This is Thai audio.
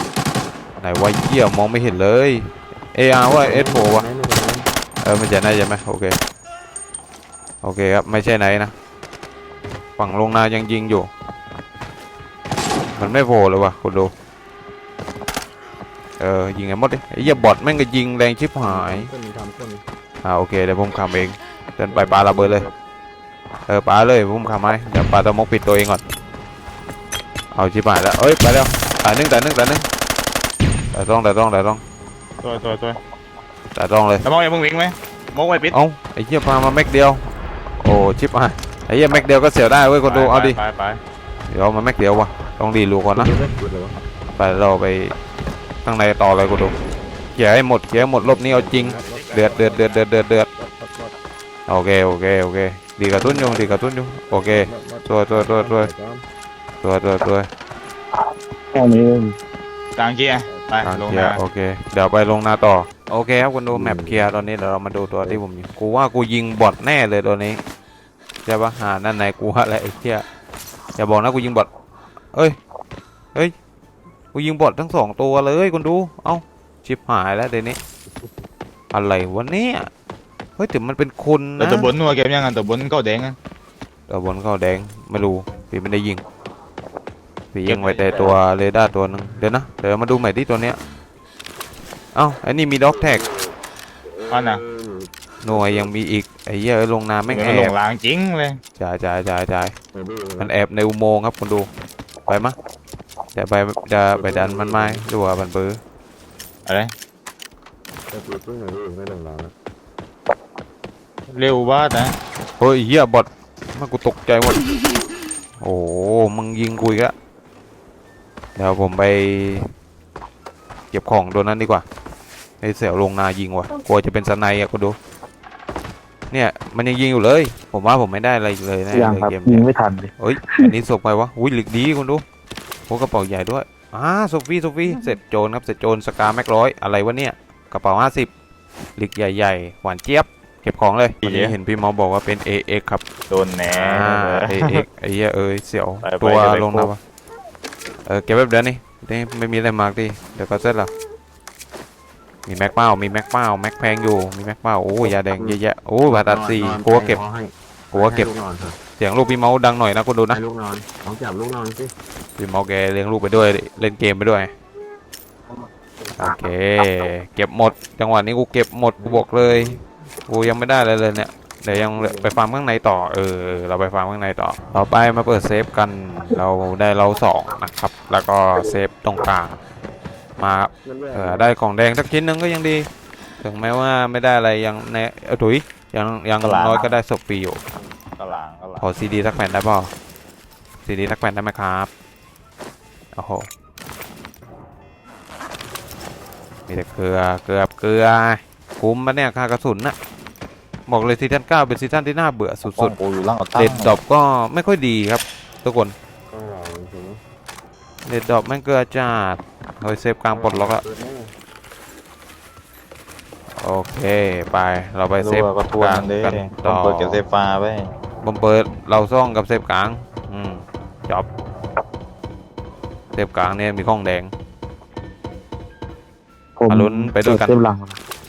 ไหนวะเหี้ยมองไม่เห็นเลยเออาร์ว่าเอสโฟวะเออมันจะได้ใช่ไหมโอเคโอเคครับไม่ใช่ไหนนะฝั่งลงนายังยิงอยู่ มันไม่โผล่เลยวะคุณดูเออยิงไงหมดดิไอ้เหี้ยบอทแม่งก็ยิงแรงชิบหาย คนทำคน อ่าโอเคเดี๋ยวผมขับเองเดินไปปาระเบิดเลย เออปาเลยผมขับไหมเดี๋ยวปาตะมกปิดตัวเองก่อน เอาชิบหายแล้วเอ้ยไปแล้วตายหนึ่งตายหนึ่งตายหนึ่งแต่ต้องแต่ต้องแต่ต้องตัวตัวตัวแต่ต้องเลยแล้วมองไอ้มึงวิ่งไหมมองไว้ปิดเอ้าไอ้เหี้ยพามาแม็กเดียว โอ้ชิบหายไอ้เหี้ยแม็กเดียวก็เสียวได้เว้ยคนดูเอาดิไปไปเดี๋ยวมาแม็กเดียววะต้องดีลูกก่อนนะเปิดเลยวะไปเราไปข้างในต่อเลยคนดูเขี่ยให้หมดเขี่ยให้หมดรอบนี้เอาจริง เดือดเดือดเดือดเดือดเดือดเดือดโอเคโอเคโอเคดีกระตุ้นอยู่ดีกระตุ้นอยู่โอเคตัวตัวตัวตัวตัวตัวตัวกลางเกียร์ไปทางลงเคลียนาร์โอเคเดี๋ยวไปลงนาต่อโอเคครับคุณดูแมปเคลียร์ตอนนี้เดี๋ยวเรามาดูตัวที่ผมยิงกูว่ากูยิงบอทแน่เลยตัวนี้ใช่ปะหานั่นไหนกูว่าอะไรไอ้เหี้ยอย่าบอกนะกูยิงบอทเอ้ยเฮ้ยกูยิงบอททั้งสองตัวเลยคุณดูเอ้าชิบหายแล้วเดี๋ยวนี้ อะไรวะเนี่ยเฮ้ยแต่มันเป็นคนแล้วนะตัวบนนัวเก็บยังไงตัวบนก็แดงอะ ตัวบนเข้าแดงไม่รู้พี่ไม่ได้ยิงพี่ยิงไว้แต่ตัวเรดาร์ตัวหนึงเดี๋ยวนะเดี๋ยวมาดูใหม่ที่ตัวเนี้ยเอ้าไอ้นี่มีด็อกแท็กอันน่ะ หน่วยยังมีอีกไอ้เหี้ยเอ้ยลงน้ำแม่งมันแอลบงล้างจริงเลยจ่ายจ่ายจ่ายจ่ายไม่เบื่อมันแอบในอุโมงค์ครับคุณดูไปมะเดี๋ยวไปจะไปดันมันไหมดูว่ามันเบื้ออะไร แต่ปืนเพิ่งเลยไม่หนึ่งล้านนะเร็วว่าแต่เฮ้ยเหี้ยบอดมันกูตกใจหมด โอ้โหมึงยิงกูอีกแล้วเดี๋ยวผมไปเก็บของตัวนั้นดีกว่าไอ้เสี่ยวลงนายิงว่ะกลัวจะเป็นสไนด์อะคุณดู เนี่ย มันยังยิงอยู่เลย ผมว่าผมไม่ได้อะไรอีกเลยนะยังในครับเกมยิเนี้งยไม่ทันเลยเฮ้ยอันนี้ศพใครวะอุ้ยหลิกดีคุณดูโอ้กระเป๋าใหญ่ด้วยอ่าโซฟี่โซฟี่เสร็จโจรครับเสร็จโจรสกาแม็กร้อยอะไรวะเนี่ย กระเป๋าห้าสิบหลิกใหญ่ๆ หวานเจี๊ยบ เก็บของเลยวันนี้เห็นพี่หมอบอกว่าเป็น AX ครับโดนแหน่ อ่า AX ไอ้เหี้ยเอ้ยเสียวไปไปตัวเก็บไปลงนะวะเออเก็บแบบเดินนี่นี่ไม่มีอะไรมากดิเดี๋ยวก็เสร็จแล้วมีแม็กเป้ามีแม็กเป้าแม็กแพงอยู่มีแม็กเป้าโอ้ยยาแดงเยอะแยะโอ้ยบาตัดสี่กูว่าเก็บกูว่าเก็บลูกนอนเถอะเสียงลูกพี่เมาส์ดังหน่อยนะคุณดูนะให้ลูกนอนต้องจับลูกนอนสิพี่เมาแกเลี้ยงลูกไปด้วยเล่นเกมไปด้วย โอเค เก็บหมด จังหวะนี้กูเก็บหมดกูบอกเลย กูยังไม่ได้อะไรเลยเนี่ย เดี๋ยวยังไปฟาร์มข้างในต่อ เออ เราไปฟาร์มข้างในต่อ ต่อไปมาเปิดเซฟกัน เราได้เราสองนะครับ แล้วก็เซฟตรงกลาง มาเออได้ของแดงสักชิ้นหนึงก็ยังดี ถึงแม้ว่าไม่ได้อะไรยังในเออถุยยังยังน้อยก็ได้ศพฟรีอยู่กหลางกหลางขอซีดีสักแผ่นได้เปล่าซีดีสักแผ่นได้ไหมครับ โอ้โห มีแต่เกลือเกลือเกลือคุ้มปะเนี่ยค่ากระสุนน่ะบอกเลยซีซั่นเก้าเป็นซีซั่นที่น่าเบื่อสุสุดดๆกูอยู่ล่างเอาๆตั้งเด็ดดอบก็ไม่ค่อยดีครับ ทุกคนต้องรอจริงเด็ดดอบแม่งเกลือจัดเฮ้ยเซฟกลางปลดล็อกอะโอเคไปเราไปเซฟรู้ว่าก็ทวกนลางเด้กันต้ต่องอเปิดเก็บเซฟฟ้าไว้ผมเปิดเราซ่องกับเซฟกลางอืมจบเทปกลางเนี่ยมีข้องแดง ผมมาลุ้นไปด้วยกัน เซฟหลัง